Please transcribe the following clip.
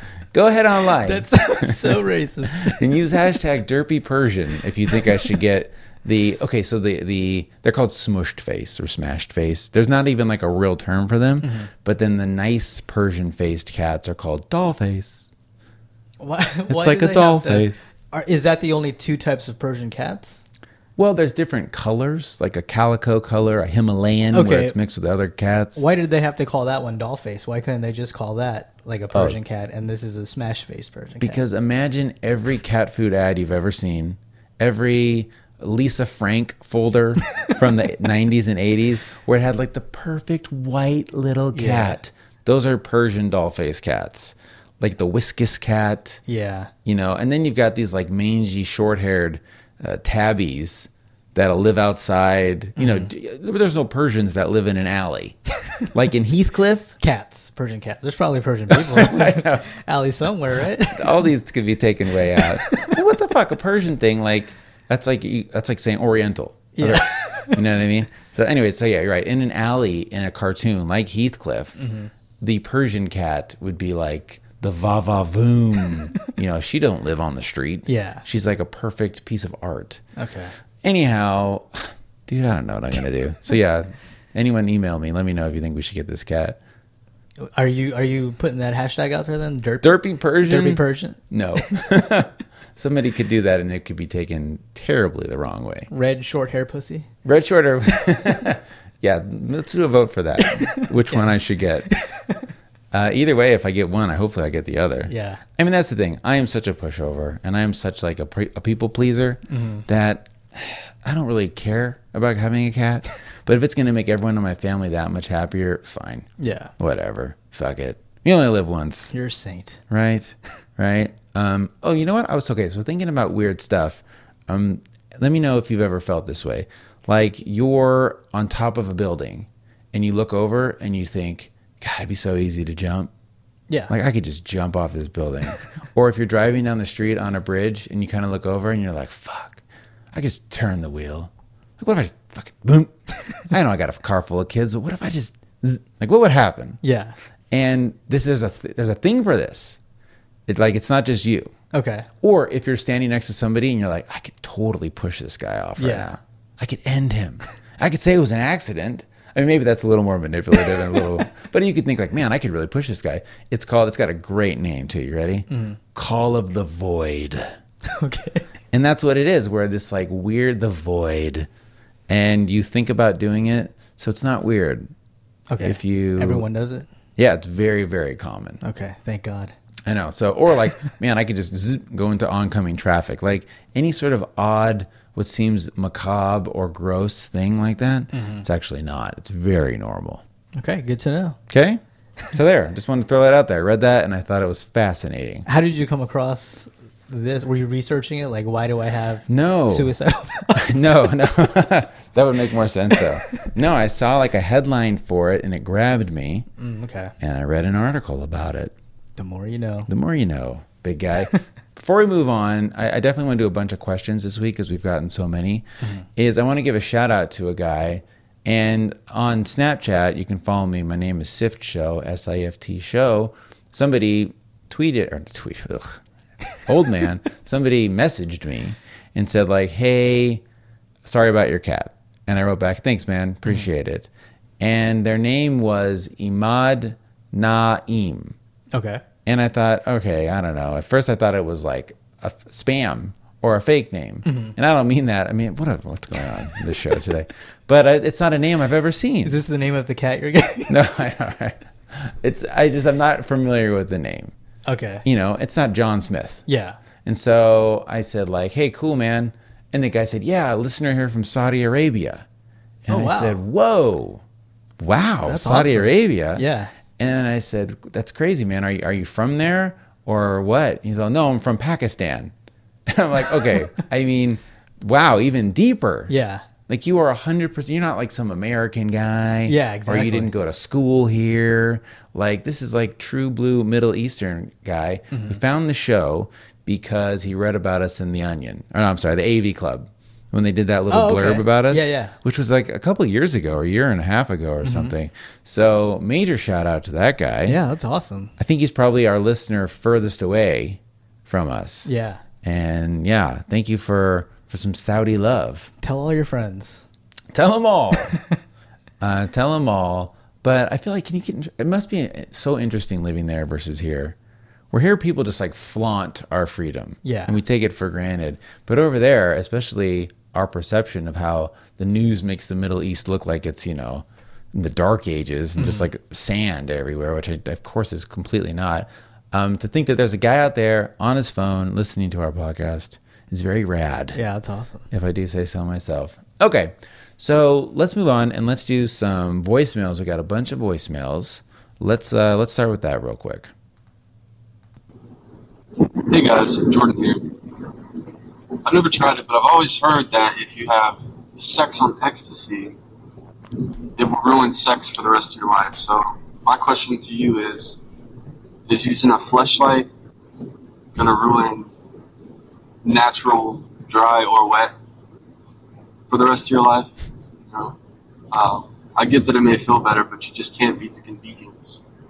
Go ahead online That sounds so racist. and use hashtag derpy Persian if you think I should get the okay. So the the they're called smushed face or smashed face. There's not even like a real term for them, but then the nice Persian faced cats are called doll face. Why, it's like a doll face. Are, is that the only two types of Persian cats? Well, there's different colors, like a calico color, a Himalayan, where Okay. it's mixed with other cats. Why did they have to call that one doll face? Why couldn't they just call that like a Persian cat and this is a smash face Persian cat? Oh. Because imagine every cat food ad you've ever seen, every Lisa Frank folder from the 90s and 80s where it had like the perfect white little cat. Those are Persian doll face cats, like the whiskus cat, Yeah. you know, and then you've got these like mangy, short haired uh, tabbies that'll live outside. You know, d- there's no Persians that live in an alley, like in Heathcliff. Cats, Persian cats. There's probably Persian people in the alley somewhere, right? All these could be taken way out. Well, what the fuck? A Persian thing like that's like you- that's like saying Oriental. Yeah. you know what I mean? So anyway, so yeah, you're right. In an alley in a cartoon like Heathcliff, Mm-hmm. the Persian cat would be like the va va voom. you know, she don't live on the street. Yeah. She's like a perfect piece of art. Okay. Anyhow, dude, I don't know what I'm gonna do. So yeah, anyone email me, let me know if you think we should get this cat. Are you are you putting that hashtag out there then? Derp, Derpy Persian. derpy Persian. No. Somebody could do that and it could be taken terribly the wrong way. Red short hair pussy. Red shorter. yeah, let's do a vote for that. Which one I should get. Uh, either way, if I get one, I hopefully I get the other. Yeah. I mean, that's the thing. I am such a pushover and I am such like a, pre- a people pleaser that I don't really care about having a cat. But if it's going to make everyone in my family that much happier, fine. Yeah. Whatever. Fuck it. You only live once. You're a saint. Right, right. Um, oh, you know what? I was okay. So thinking about weird stuff. Um, let me know if you've ever felt this way. Like you're on top of a building, and you look over and you think, "God, it'd be so easy to jump. Yeah. Like I could just jump off this building." or if you're driving down the street on a bridge and you kind of look over and you're like, "Fuck, I could just turn the wheel." Like what if I just fucking boom? I know I got a car full of kids, but what if I just zzz? like what would happen? yeah. And this is a th- there's a thing for this. It, like it's not just you. Okay. Or if you're standing next to somebody and you're like, I could totally push this guy off right Yeah. now. I could end him. I could say it was an accident. I mean, maybe that's a little more manipulative and a little, but you could think like, man, I could really push this guy. It's called. It's got a great name too. You ready? Mm. Call of the Void. Okay. And that's what it is, where this like weird the void, and you think about doing it, so it's not weird. Okay. If you everyone does it. yeah, it's very very common. Okay. Thank God. I know. So, or like, man, I could just zip, go into oncoming traffic. Like any sort of odd, what seems macabre or gross thing like that, it's actually not. It's very normal. Okay. Good to know. Okay. So, there, just wanted to throw that out there. I read that and I thought it was fascinating. How did you come across this? Were you researching it? Like, why do I have No. suicidal thoughts? no, no. that would make more sense though. No, I saw like a headline for it and it grabbed me Mm, okay. and I read an article about it. The more you know. The more you know, big guy. Before we move on, I, I definitely want to do a bunch of questions this week because we've gotten so many. Is I want to give a shout out to a guy, and on Snapchat you can follow me. My name is Sift Show S I F T Show. Somebody tweeted or tweet ugh, old man. somebody messaged me and said like, "Hey, sorry about your cat," and I wrote back, "Thanks, man, appreciate it." And their name was Imad Naim. Okay. And I thought, okay, I don't know. At first, I thought it was like a f- spam or a fake name, Mm-hmm. and I don't mean that. I mean, what what's going on in this show today? But I, it's not a name I've ever seen. Is this the name of the cat you're getting? no, I, it's I just I'm not familiar with the name. okay. You know, it's not John Smith. Yeah. And so I said like, "Hey, cool man." And the guy said, "Yeah, a listener here from Saudi Arabia." And Oh, I wow. said, "Whoa. Wow, That's Saudi awesome. Arabia?" Yeah. And I said, "That's crazy, man. Are you are you from there or what?" He's like, "No, I'm from Pakistan." And I'm like, "Okay. I mean, wow, even deeper." Yeah. Like you are hundred percent. You're not like some American guy. Yeah, Or exactly. you didn't go to school here. Like this is like true blue Middle Eastern guy Mm-hmm. who found the show because he read about us in the Onion. Or no, I'm sorry, the AV Club when they did that little Oh, okay. blurb about us. Yeah, yeah. Mm-hmm. Which was like a couple years ago, or a year and a half ago, or something. So major shout out to that guy. Yeah. That's awesome. I think he's probably our listener furthest away from us. Yeah. And yeah, thank you for for some Saudi love. Tell all your friends. Tell them all. uh, tell them all. But I feel like can you get? It must be so interesting living there versus here. Where here people just like flaunt our freedom, Yeah. and we take it for granted. But over there, especially our perception of how the news makes the Middle East look like it's you know in the Dark Ages and just like sand everywhere, which I, of course is completely not. Um, to think that there's a guy out there on his phone listening to our podcast is very rad Yeah. That's awesome. if I do say so myself. Okay, so let's move on and let's do some voicemails. We got a bunch of voicemails. Let's uh, let's start with that real quick. Hey guys, Jordan here. I've never tried it, but I've always heard that if you have sex on ecstasy, it will ruin sex for the rest of your life. So my question to you is: Is using a fleshlight going to ruin natural, dry or wet for the rest of your life? You know, uh, I get that it may feel better, but you just can't beat the convenience